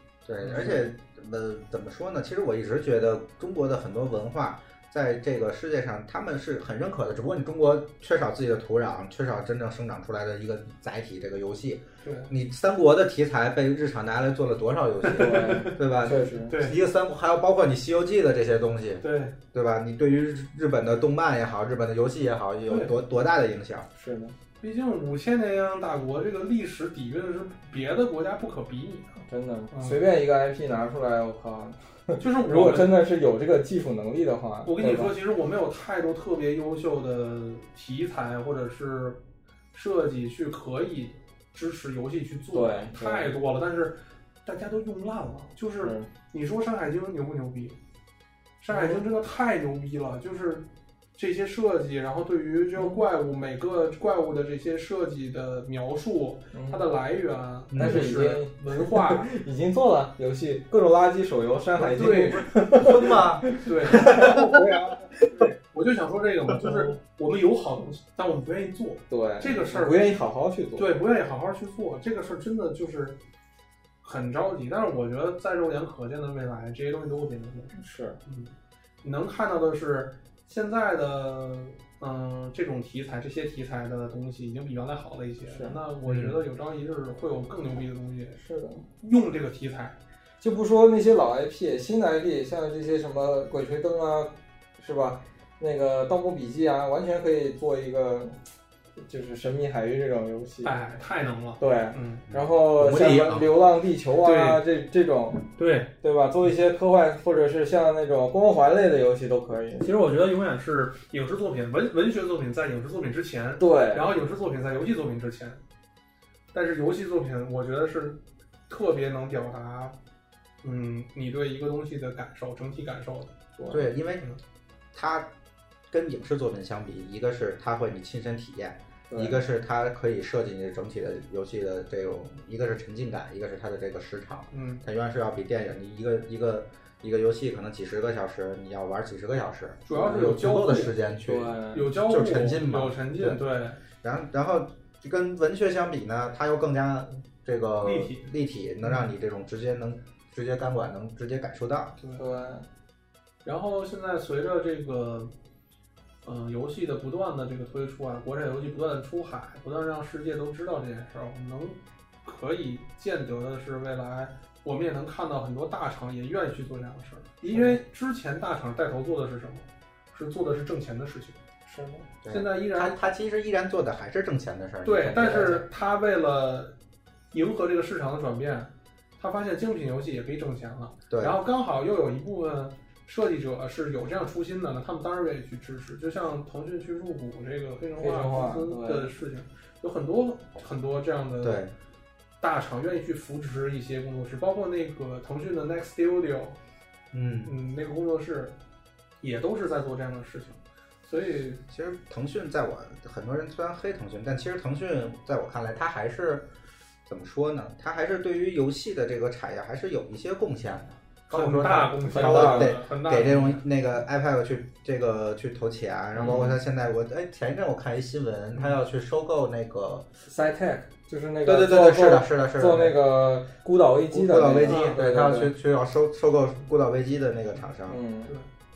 对，而且呃，怎么说呢？其实我一直觉得中国的很多文化。在这个世界上，他们是很认可的，只不过你中国缺少自己的土壤，缺少真正生长出来的一个载体。这个游戏，对你三国的题材被日常拿来做了多少游戏，对吧？确实，对一个三国，还有包括你《西游记》的这些东西，对对吧？你对于日本的动漫也好，日本的游戏也好，有多多大的影响？是的，毕竟五千年泱泱大国，这个历史底蕴是别的国家不可比拟的。真的，随便一个 IP 拿出来，我靠。就是如果真的是有这个技术能力的话，我跟你说，其实我没有太多特别优秀的题材或者是设计去可以支持游戏去做，太多了。但是大家都用烂了。就是你说《山海经》牛不牛逼？《山海经》真的太牛逼了，就是。这些设计，然后对于这个怪物每个怪物的这些设计的描述，它的来源，但是已经文化 已经做了游戏，各种垃圾手游《山海经》对喷吗？对，对，我就想说这个嘛，就是我们有好东西，但我们不愿意做。对，这个事儿不愿意好好去做。对，不愿意好好去做这个事儿，真的就是很着急。但是我觉得在肉眼可见的未来，这些东西都会变成现实。是，嗯，你能看到的是现在的。嗯，这种题材，这些题材的东西已经比原来好了一些。是，那我觉得有朝一日会有更牛逼的东西。是的，用这个题材，就不说那些老 IP，新的 IP，像这些什么《鬼吹灯》啊，是吧？那个《盗墓笔记》啊，完全可以做一个。就是神秘海域这种游戏，哎，太能了。对，嗯，然后像《流浪地球》啊，这这种，对对吧？做一些科幻或者是像那种光环类的游戏都可以。其实我觉得永远是影视作品、文文学作品在影视作品之前，对，然后影视作品在游戏作品之前。但是游戏作品，我觉得是特别能表达，嗯，你对一个东西的感受、整体感受的。对，因为它跟影视作品相比，一个是它会你亲身体验。一个是它可以设计你整体的游戏的这种，一个是沉浸感，一个是它的这个时长。嗯，它永远是要比电影，你一个一个一个游戏可能几十个小时，你要玩几十个小时，主要是有足够的时间去有交互，就沉浸嘛，有沉浸。对。然后然后跟文学相比呢，它又更加这个立体，立体能让你这种直接能直接感官能直接感受到。对。然后现在随着这个。嗯，游戏的不断的这个推出啊，国产游戏不断的出海，不断让世界都知道这件事儿。我们能可以见得的是，未来我们也能看到很多大厂也愿意去做这样的事儿。因为之前大厂带头做的是什么？是做的是挣钱的事情。是吗？现在依然他他其实依然做的还是挣钱的事儿。对，但是他为了迎合这个市场的转变，他发现精品游戏也可以挣钱了。对，然后刚好又有一部分。设计者是有这样初心的，那他们当然愿意去支持。就像腾讯去入股这个黑神话公司的事情，有很多很多这样的大厂愿意去扶持一些工作室，包括那个腾讯的 Next Studio，嗯嗯，那个工作室也都是在做这样的事情。所以，其实腾讯在我很多人虽然黑腾讯，但其实腾讯在我看来，它还是怎么说呢？它还是对于游戏的这个产业还是有一些贡献的。很大贡献，得给这种那个 iPad 去这个去投钱，然后包括他现在我哎前一阵我看一新闻，他要去收购那个 SciTech，就是那个对对对对是的是的是的做那个孤岛危机的孤岛危机，对他要去去要收收购孤岛危机的那个厂商，嗯，对，